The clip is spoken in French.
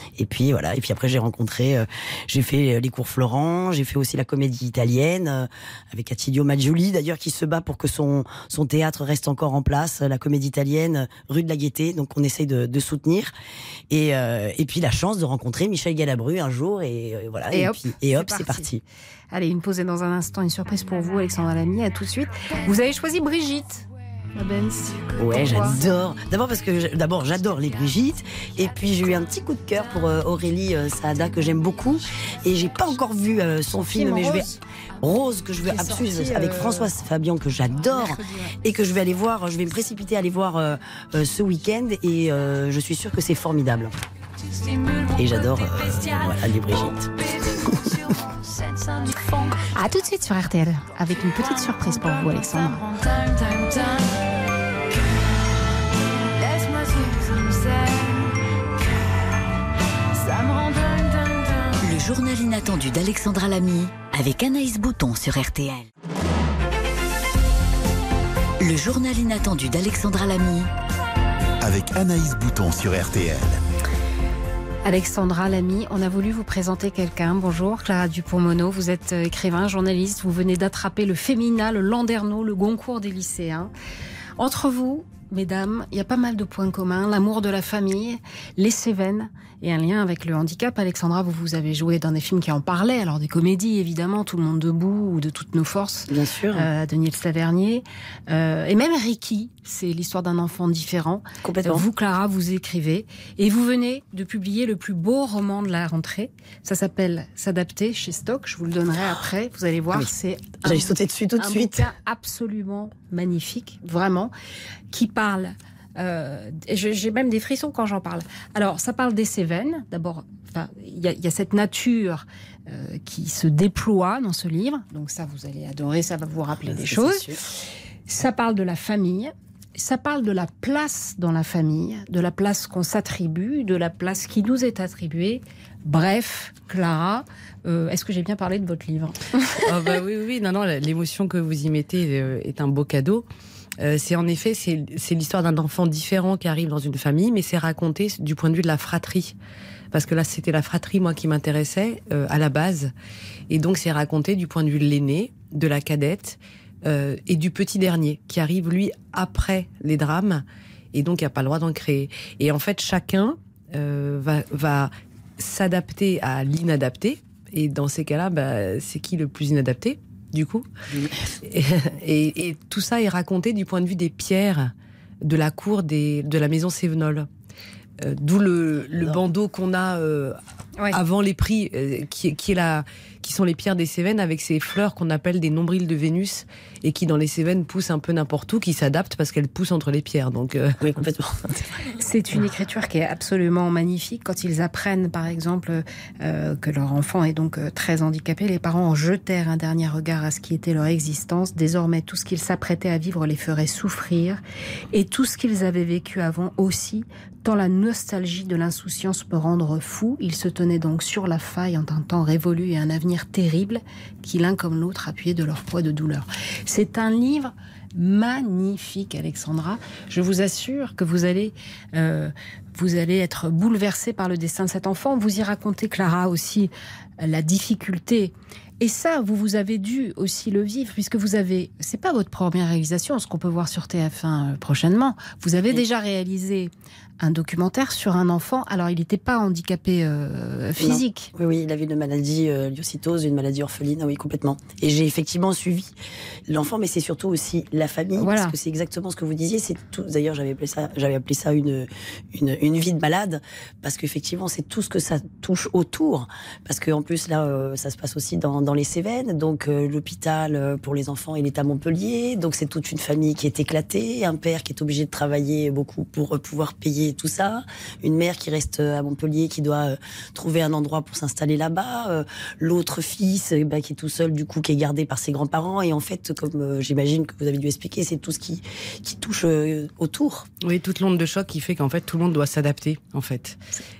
Et puis voilà. Et puis après, j'ai rencontré, euh, j'ai fait euh, les cours Florent, j'ai fait aussi la comédie italienne euh, avec Attilio Maggioli, d'ailleurs, qui se bat pour que son son théâtre reste encore en place, la comédie italienne rue de la Gaîté. Donc on essaye de, de soutenir. Et euh, et puis la chance de rencontrer Michel Galabru un jour et euh, voilà. Et Et, hop, puis, et hop, c'est c'est parti. Allez, une pause et dans un instant, une surprise pour vous, Alexandra Lamy. À tout de suite. Vous avez choisi Brigitte. La Benz. Ouais, j'adore. D'abord parce que d'abord j'adore les Brigitte et puis j'ai eu un petit coup de cœur pour euh, Aurélie euh, Saada que j'aime beaucoup et j'ai pas encore vu euh, son film, Film mais je vais Rose. Que je veux absolument avec euh, Françoise Fabian que j'adore et que je vais aller voir. Je vais me précipiter à aller voir ce week-end et je suis sûre que c'est formidable. Et j'adore les Brigitte. À tout de suite sur RTL avec une petite surprise pour vous, Alexandra. Le journal inattendu d'Alexandra Lamy avec Anaïs Bouton sur RTL. Le journal inattendu d'Alexandra Lamy Avec Anaïs Bouton sur RTL. Alexandra Lamy, on a voulu vous présenter quelqu'un. Bonjour, Clara Dupont-Mono. Vous êtes euh, écrivain, journaliste. Vous venez d'attraper le Fémina, le Landerneau, le Goncourt des lycéens. Entre vous, mesdames, il y a pas mal de points communs. L'amour de la famille, les Cévennes et un lien avec le handicap. Alexandra, vous, vous avez joué dans des films qui en parlaient, alors des comédies évidemment, Tout le monde debout ou De toutes nos forces. Bien sûr. Euh, de Niels Tavernier. Euh, et même Ricky, c'est l'histoire d'un enfant différent. Complètement. Vous, Clara, vous écrivez et vous venez de publier le plus beau roman de la rentrée. Ça s'appelle S'adapter chez Stock. Je vous le donnerai après. Vous allez voir, Ah oui. c'est J'allais un- sauter dessus tout de un suite. bouquin absolument magnifique, vraiment, qui parle. Euh, J'ai même des frissons quand j'en parle. Alors, ça parle des Cévennes. D'abord, enfin, il y, a- il y a cette nature euh, qui se déploie dans ce livre. Donc ça, vous allez adorer. Ça va vous rappeler des choses. Ça parle de la famille. Ça parle de la place dans la famille, de la place qu'on s'attribue, de la place qui nous est attribuée. Bref, Clara, euh, est-ce que j'ai bien parlé de votre livre? Ah bah oui, oui, non, non, l'émotion que vous y mettez est un beau cadeau. Euh, c'est en effet, c'est l'histoire d'un enfant différent qui arrive dans une famille, mais c'est raconté du point de vue de la fratrie. Parce que là, c'était la fratrie, moi, qui m'intéressait euh, à la base. Et donc, c'est raconté du point de vue de l'aîné, de la cadette euh, et du petit dernier, qui arrive, lui, après les drames, et donc, il n'a pas le droit d'en créer. Et en fait, chacun va, va s'adapter à l'inadapté. Et dans ces cas-là, bah, c'est qui le plus inadapté, du coup et, et- et tout ça est raconté du point de vue des pierres de la cour des, de la maison Sévenol. Euh, D'où le, le bandeau qu'on a euh, avant les prix, euh, qui, est- qui, est la, qui sont les pierres des Cévennes avec ces fleurs qu'on appelle des nombrils de Vénus et qui dans les Cévennes poussent un peu n'importe où, qui s'adaptent parce qu'elles poussent entre les pierres. Donc, euh, Oui, complètement. C'est une écriture qui est absolument magnifique. Quand ils apprennent, par exemple, euh, que leur enfant est donc euh, très handicapé, les parents jetèrent un dernier regard à ce qui était leur existence. Désormais, tout ce qu'ils s'apprêtaient à vivre les ferait souffrir. Et tout ce qu'ils avaient vécu avant aussi, tant la nostalgie de l'insouciance peut rendre fou. Ils se tenaient donc sur la faille en un temps révolu et un avenir terrible qui l'un comme l'autre appuyait de leur poids de douleur. C'est un livre magnifique, Alexandra. Je vous assure que vous allez, euh, vous allez être bouleversé par le destin de cet enfant. Vous y racontez, Clara, aussi la difficulté. Et ça, vous vous avez dû aussi le vivre, puisque vous avez, c'est pas votre première réalisation, ce qu'on peut voir sur TF1 euh, prochainement. Vous avez déjà réalisé un documentaire sur un enfant. Alors, il n'était pas handicapé euh, physique. Non. Oui, oui, il avait une maladie euh, une maladie orpheline, ah oui, complètement. Et j'ai effectivement suivi l'enfant, mais c'est surtout aussi la famille, Voilà. parce que c'est exactement ce que vous disiez. C'est tout. D'ailleurs, j'avais appelé ça, j'avais appelé ça une, une une vie de malade, parce qu'effectivement, c'est tout ce que ça touche autour. Parce qu'en plus là, euh, ça se passe aussi dans, dans les Cévennes, donc euh, l'hôpital pour les enfants, il est à Montpellier, donc c'est toute une famille qui est éclatée, un père qui est obligé de travailler beaucoup pour pouvoir payer tout ça, une mère qui reste euh, à Montpellier, qui doit euh, trouver un endroit pour s'installer là-bas, euh, l'autre fils bah, qui est tout seul du coup, qui est gardé par ses grands-parents, et en fait, comme j'imagine que vous avez dû expliquer, c'est tout ce qui qui touche autour. Oui, toute l'onde de choc qui fait qu'en fait tout le monde doit s'adapter, en fait.